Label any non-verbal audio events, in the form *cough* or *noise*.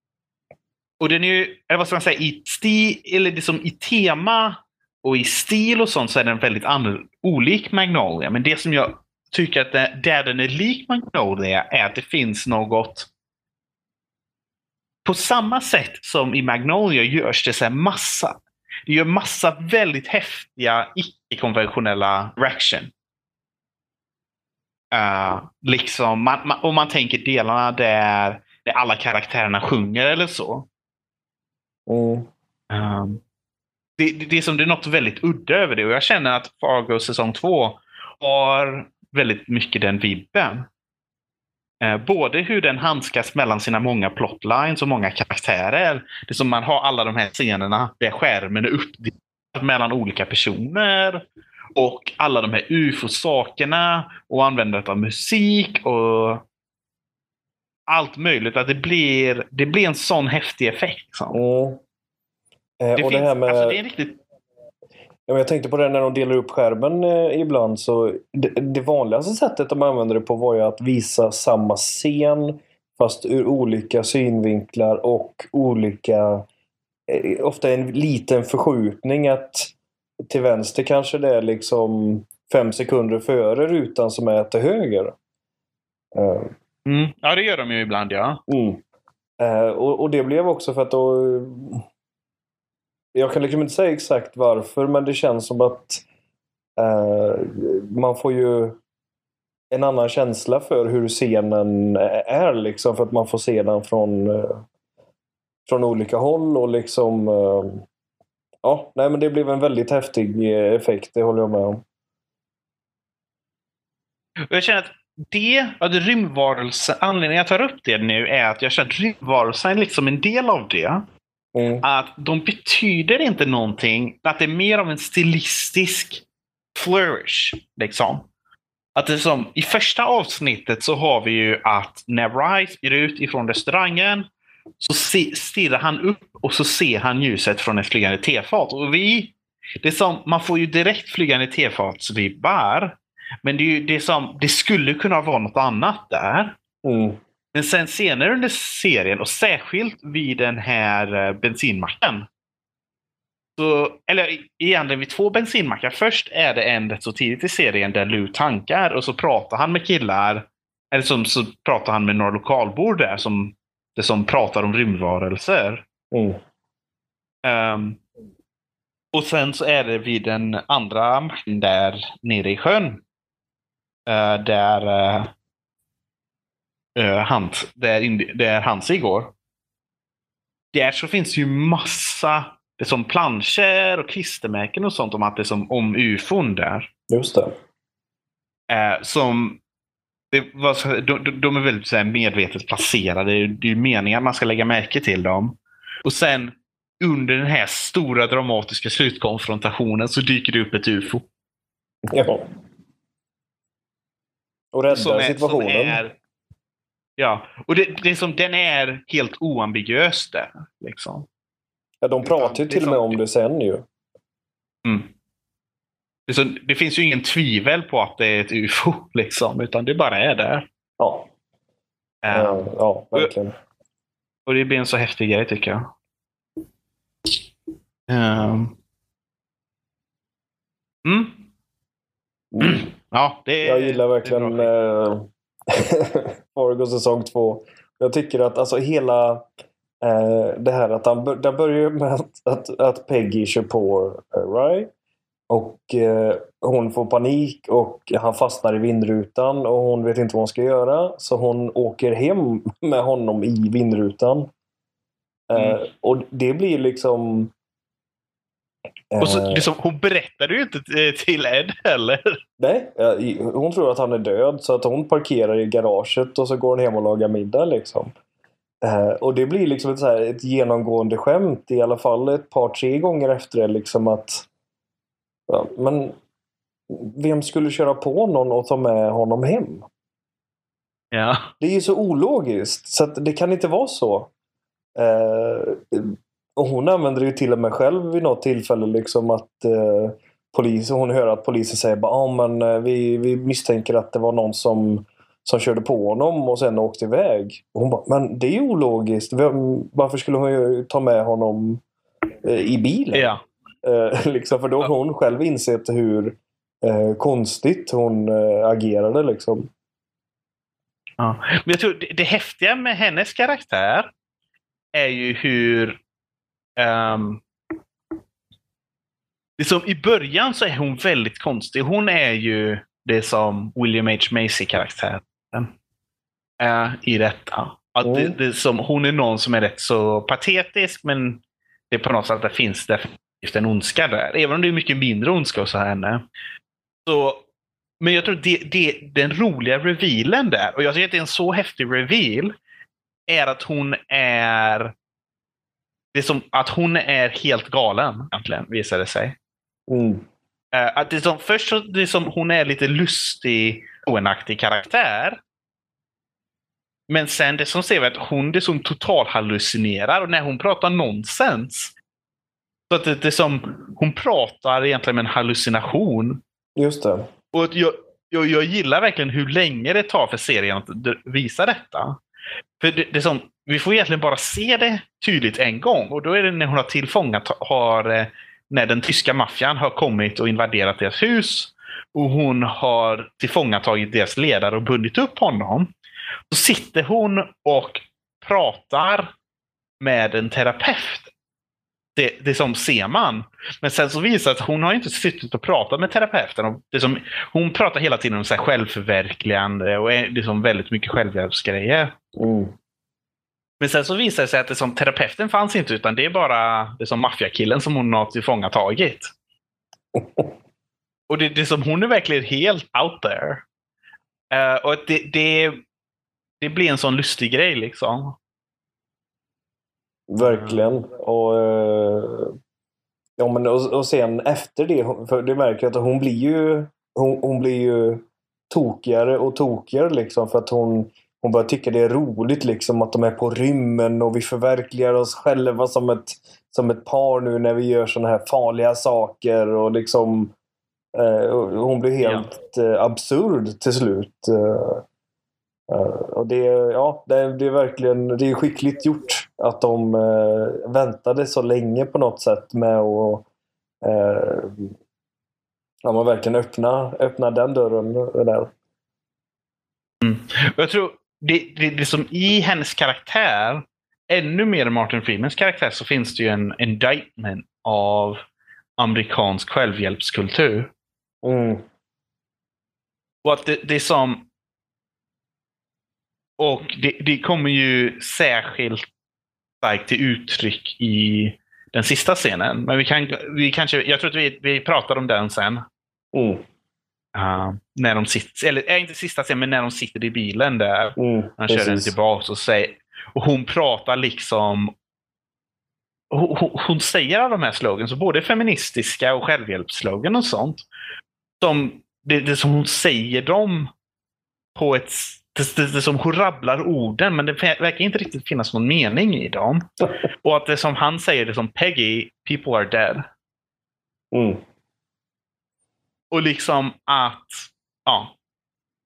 Och den är ju, eller vad ska man säga, i sti, eller liksom i tema och i stil och sånt så är den väldigt annorlunda, olik Magnolia. Men det som jag tycker att det, där den är lik Magnolia är att det finns något på samma sätt som i Magnolia görs det så här massa. Det gör massa väldigt häftiga icke-konventionella reaction. Uh, liksom, man, man, om man tänker delarna där, där alla karaktärerna sjunger eller så. Mm. Um, det, det, det, är som det är något väldigt udda över det och jag känner att Fargo säsong två har väldigt mycket den vibben. Eh, både hur den handskas mellan sina många plotlines och många karaktärer. Det är som man har alla de här scenerna där skärmen är uppdelad mellan olika personer. Och alla de här ufo-sakerna och användandet av musik och allt möjligt. Att det blir, det blir en sån häftig effekt. Liksom. Mm. Eh, det, finns, det, här med... alltså, det är riktigt Ja, jag tänkte på det när de delar upp skärmen eh, ibland. så det, det, vanligaste sättet de använde det på var ju att visa samma scen fast ur olika synvinklar och olika... Eh, ofta en liten förskjutning att till vänster kanske det är liksom fem sekunder före rutan som är till höger. Mm. Ja, det gör de ju ibland, ja. Mm. Uh, och, och, det blev också för att då jag kan liksom inte säga exakt varför men det känns som att eh, man får ju en annan känsla för hur scenen är liksom för att man får se den från, eh, från olika håll och liksom eh, ja, nej men det blev en väldigt häftig effekt, det håller jag med om. Jag känner att det, att rymdvarelsen, anledningen jag tar upp det nu är att jag känner att rymdvarelsen är liksom en del av det. Mm. Att de betyder inte någonting. Att det är mer av en stilistisk flourish. Liksom. Att det som, I första avsnittet så har vi ju att när Rice går ut ifrån restaurangen så stirrar han upp och så ser han ljuset från ett flygande tefat. Och vi, det som, man får ju direkt flygande tefatsvibbar. Men det, är ju, det, som, det skulle kunna vara något annat där. Mm. Men sen senare under serien och särskilt vid den här eh, bensinmacken. Så, eller egentligen vid två bensinmackar. Först är det en rätt så tidigt i serien där Lou tankar och så pratar han med killar. Eller som, så pratar han med några lokalbor där som, det som pratar om rymdvarelser. Mm. Um, och sen så är det vid den andra macken där nere i sjön. Uh, där uh, uh, Hans, där, där Hans igår. Där så finns ju massa det är som planscher och klistermärken och sånt om att det är som om ufon där. Just det. Uh, som det var, de, de är väldigt så här, medvetet placerade. Det är ju meningen att man ska lägga märke till dem. Och sen under den här stora dramatiska slutkonfrontationen så dyker det upp ett ufo. Ja. Och räddar situationen. Är, Ja, och det, det är som, den är helt oambiguös där. Liksom. Ja, de pratar ju till och med om det sen ju. Mm. Det, så, det, finns ju ingen tvivel på att det är ett UFO, *laughs* liksom, utan det bara är där. Ja. Um, ja, verkligen. Och, och, det blir en så häftig grej, tycker jag. Um. Mm. Mm. Ja, det Jag gillar verkligen Fargo *laughs* säsong två. Jag tycker att alltså hela eh, det här att han det börjar med att, att, att Peggy kör på uh, Rye. Och eh, hon får panik och han fastnar i vindrutan och hon vet inte vad hon ska göra. Så hon åker hem med honom i vindrutan. Eh, mm. och det blir liksom och så, liksom, hon berättade ju inte till Ed heller. Nej, hon tror att han är död så att hon parkerar i garaget och så går hon hem och lagar middag liksom. Eh, och det blir liksom ett, så här, ett genomgående skämt i alla fall ett par, tre gånger efter det liksom att ja, men vem skulle köra på någon och ta med honom hem? Ja. Det är ju så ologiskt så det kan inte vara så. Eh, och hon använder det ju till och med själv vid något tillfälle liksom att eh, polisen, hon hör att polisen säger bara ah, men eh, vi, vi misstänker att det var någon som, som körde på honom och sen åkte iväg. Och hon bara, men det är ju ologiskt. Varför skulle hon ju ta med honom eh, i bilen? Ja. Eh, *laughs* liksom, för då har hon själv insett hur konstigt hon agerade liksom. Ja. Men jag tror det, det häftiga med hennes karaktär är ju hur Um, liksom, I början så är hon väldigt konstig. Hon är ju det som William H. Macy-karaktären är i detta. Att Mm. det, det som, hon är någon som är rätt så patetisk, men det är på något sätt att det finns definitivt en ondska där. Även om det är mycket mindre ondska hos henne. Så, men jag tror det, det, den roliga revealen där, och jag tycker att det är en så häftig reveal, är att hon är det är som att hon är helt galen, egentligen, visar det sig. Mm. Eh, att det är som, först så det är som hon är lite lustig, oenaktig karaktär. Men sen det som ser vi att hon det är som total hallucinerar och när hon pratar nonsens. Så att det, det är som, hon pratar egentligen med en hallucination. Just det. Och jag, jag, jag gillar verkligen hur länge det tar för serien att visa detta. För det, det är som, vi får egentligen bara se det tydligt en gång och då är det när hon har tillfångat, har, eh, när den tyska maffian har kommit och invaderat deras hus och hon har tillfångatagit deras ledare och bundit upp honom. Så sitter hon och pratar med en terapeut. Det, det som ser man. Men sen så visar det att hon har inte suttit och pratat med terapeuten. Och det som, hon pratar hela tiden om så här självförverkligande och är liksom väldigt mycket självhjälpsgrejer. Mm. Men sen så visar det sig att det som terapeuten fanns inte utan det är bara det som maffiakillen som hon har tillfångatagit. Och det, det som hon är verkligen helt out there. Uh, och det, det, det blir en sån lustig grej liksom. Verkligen. Och, eh, ja, men, och, och sen efter det, för det märker jag att hon blir ju hon, hon blir ju tokigare och tokigare liksom för att hon, hon börjar tycka det är roligt liksom att de är på rymmen och vi förverkligar oss själva som ett, som ett par nu när vi gör sådana här farliga saker och liksom eh, och hon blir helt eh, absurd till slut. Eh, eh, och det, ja, det, det är verkligen det är skickligt gjort att de eh, väntade så länge på något sätt med att eh, ja, man verkligen öppna, öppna den dörren där. Och jag tror det, det, det som i hennes karaktär, ännu mer än Martin Freemans karaktär, så finns det ju en indictment av amerikansk självhjälpskultur. Mm. Och att det, det är som... Och det, det kommer ju särskilt starkt till uttryck i den sista scenen. Men vi kan, vi kanske, jag tror att vi, vi pratar om den sen. Mm. Uh, när de sitter, eller äh, inte sista scenen, men när de sitter i bilen där. Mm. Han kör den tillbaka och säger... Och hon pratar liksom... Hon, hon, säger alla de här slogans, så både feministiska och självhjälpslogan och sånt. Som, det, det som hon säger dem på ett... Det, det, det som hon rabblar orden, men det verkar inte riktigt finnas någon mening i dem. *laughs* Och att det som han säger, det som Peggy, people are dead. Mm. Och liksom att, ja.